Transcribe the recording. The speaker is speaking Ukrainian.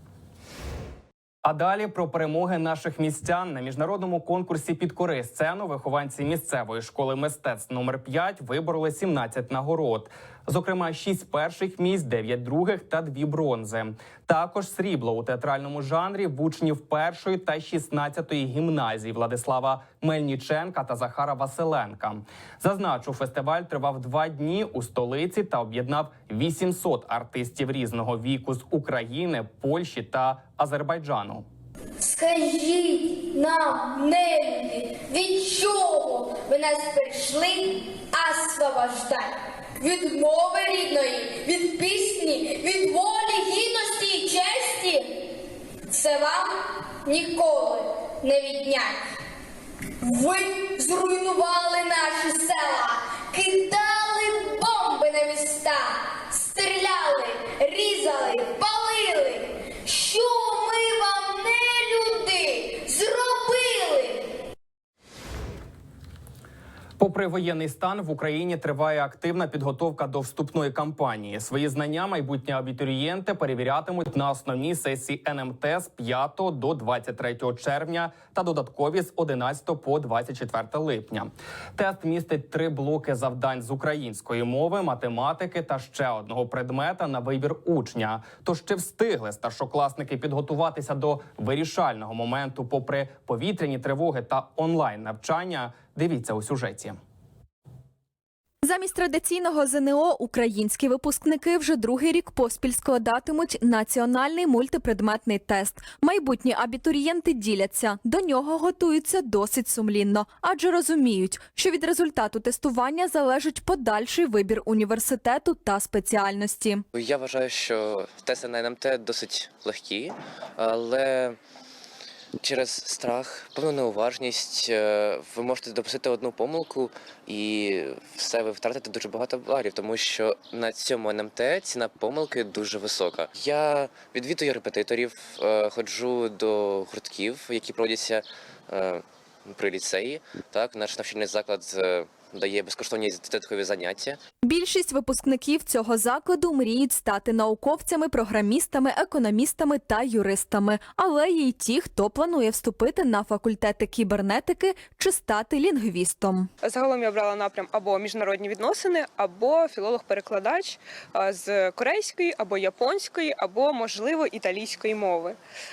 А далі про перемоги наших містян на міжнародному конкурсі «Підкори сцену вихованці місцевої школи мистецтв номер 5 вибороли 17 нагород. Зокрема, 6 перших місць, 9 других та 2 бронзи. Також срібло у театральному жанрі в учнів першої та 16-ї гімназії Владислава Мельніченка та Захара Василенка. Зазначу, фестиваль тривав два дні у столиці та об'єднав 800 артистів різного віку з України, Польщі та Азербайджану. Скажіть нам, нелюди, від чого ви нас прийшли освобождати? Від мови рідної, від пісні, від волі, гідності і честі? Це вам ніколи не віднять. Ви зруйнували наші села, кидали бомби на міста, стріляли, різали, Попри воєнний стан в Україні триває активна підготовка до вступної кампанії. Свої знання майбутні абітурієнти перевірятимуть на основній сесії НМТ з 5 до 23 червня та додаткові з 11 по 24 липня. Тест містить три блоки завдань з української мови, математики та ще одного предмета на вибір учня. Тож чи встигли старшокласники підготуватися до вирішального моменту, попри повітряні тривоги та онлайн навчання? Дивіться у сюжеті. Замість традиційного ЗНО українські випускники вже другий рік поспіль складатимуть національний мультипредметний тест. Майбутні абітурієнти діляться. До нього готуються досить сумлінно, адже розуміють, що від результату тестування залежить подальший вибір університету та спеціальності. Я вважаю, що тести на НМТ досить легкі, але через страх, певну неуважність е, ви можете допустити одну помилку і все ви втратите дуже багато балів, тому що на цьому НМТ ціна помилки дуже висока. Я відвідую репетиторів, е, ходжу до гуртків, які проводяться е, при ліцеї. Так, наш навчальний заклад дає безкоштовні додаткові заняття. Більшість випускників цього закладу мріють стати науковцями, програмістами, економістами та юристами. Але є й ті, хто планує вступити на факультети кібернетики чи стати лінгвістом. Загалом я обрала напрям або міжнародні відносини, або філолог-перекладач з корейської, або японської, або можливо італійської мови.